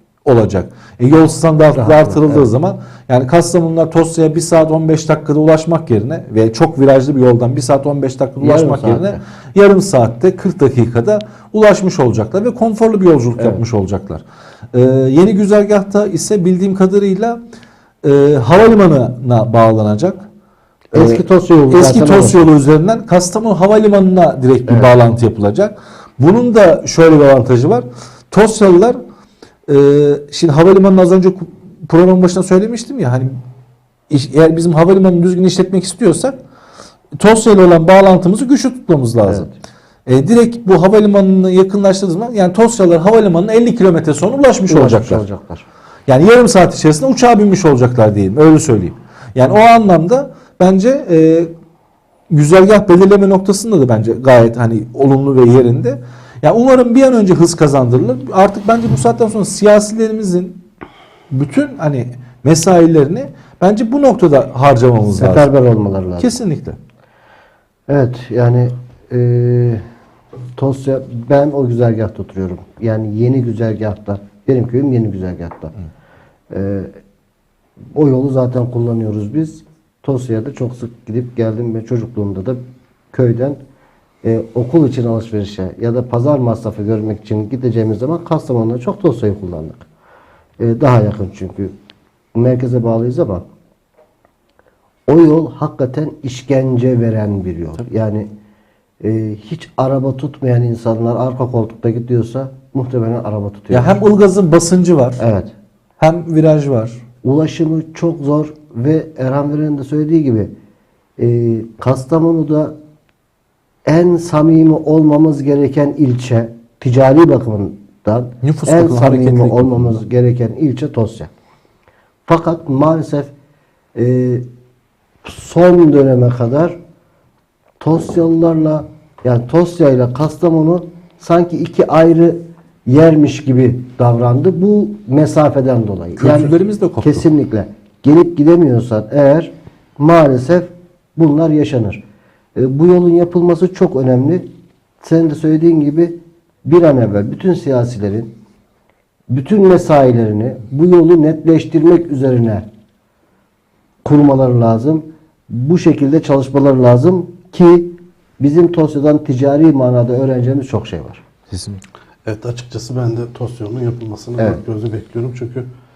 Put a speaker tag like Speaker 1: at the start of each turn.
Speaker 1: Olacak. E, yol standartları
Speaker 2: Rahatlık,
Speaker 1: artırıldığı
Speaker 2: evet.
Speaker 1: zaman yani Kastamonular Tosya'ya 1 saat 15 dakikada ulaşmak yerine ve çok virajlı bir yoldan 1 saat 15 dakikada
Speaker 2: Yarım
Speaker 1: ulaşmak
Speaker 2: saatte.
Speaker 1: yerine yarım saatte 40 dakikada ulaşmış olacaklar ve konforlu bir yolculuk
Speaker 2: Evet.
Speaker 1: yapmış olacaklar. Ee, yeni güzergahta ise bildiğim kadarıyla e, havalimanına bağlanacak.
Speaker 2: Eski
Speaker 1: Ee,
Speaker 2: Tosya yolu
Speaker 1: Eski Tosya yolu üzerinden Kastamonu Havalimanı'na direkt bir
Speaker 2: Evet.
Speaker 1: bağlantı yapılacak. Bunun da şöyle bir avantajı var. Tosyalılar e, şimdi havalimanını az önce programın başında söylemiştim ya hani eğer bizim havalimanını düzgün işletmek istiyorsak Tosya ile olan bağlantımızı güçlü tutmamız lazım. E, direkt bu havalimanını yakınlaştırdığımız zaman yani Tosyalılar havalimanına 50 kilometre sonra ulaşmış,
Speaker 2: Ulaşmış
Speaker 1: olacaklar.
Speaker 2: olacaklar.
Speaker 1: Yani yarım saat içerisinde uçağa binmiş olacaklar diyelim. Öyle söyleyeyim. Yani o anlamda bence e, güzergah belirleme noktasında da bence gayet hani olumlu ve yerinde. Yani umarım bir an önce hız kazandırılır. Artık bence bu saatten sonra siyasilerimizin bütün hani mesailerini bence bu noktada harcamamız lazım.
Speaker 2: Seferber olmaları lazım.
Speaker 1: Kesinlikle.
Speaker 2: Evet yani e, Tosya ben o güzergahta oturuyorum. Yani yeni güzergahta. Benim köyüm yeni güzergahta. E, o yolu zaten kullanıyoruz biz. Tosya'ya da çok sık gidip geldim ve çocukluğumda da köyden e, okul için alışverişe ya da pazar masrafı görmek için gideceğimiz zaman Kastamonu'da çok Tosya'yı kullandık. E, daha yakın çünkü. Merkeze bağlıyız ama o yol hakikaten işkence veren bir yol. Yani e, hiç araba tutmayan insanlar arka koltukta gidiyorsa muhtemelen araba tutuyor.
Speaker 1: Ya hem Ilgaz'ın basıncı var,
Speaker 2: Evet.
Speaker 1: hem viraj var.
Speaker 2: Ulaşımı çok zor ve Erhan Veren'in de söylediği gibi e, Kastamonu'da en samimi olmamız gereken ilçe ticari bakımından
Speaker 1: Nüfus
Speaker 2: en
Speaker 1: bakımı,
Speaker 2: samimi
Speaker 1: hareketlilik
Speaker 2: olmamız
Speaker 1: bakımından.
Speaker 2: gereken ilçe Tosya. Fakat maalesef e, son döneme kadar Tosyalılarla yani Tosya ile Kastamonu sanki iki ayrı yermiş gibi davrandı. Bu mesafeden dolayı.
Speaker 1: Kültürlerimiz de koptu.
Speaker 2: Kesinlikle. Gelip gidemiyorsan eğer maalesef bunlar yaşanır. E, bu yolun yapılması çok önemli. Senin de söylediğin gibi bir an evvel bütün siyasilerin bütün mesailerini bu yolu netleştirmek üzerine kurmaları lazım. Bu şekilde çalışmaları lazım ki bizim Tosya'dan ticari manada öğreneceğimiz çok şey var.
Speaker 1: Kesinlikle.
Speaker 3: Evet açıkçası ben de Tosya'nın yapılmasını
Speaker 2: Evet.
Speaker 3: gözle bekliyorum. Çünkü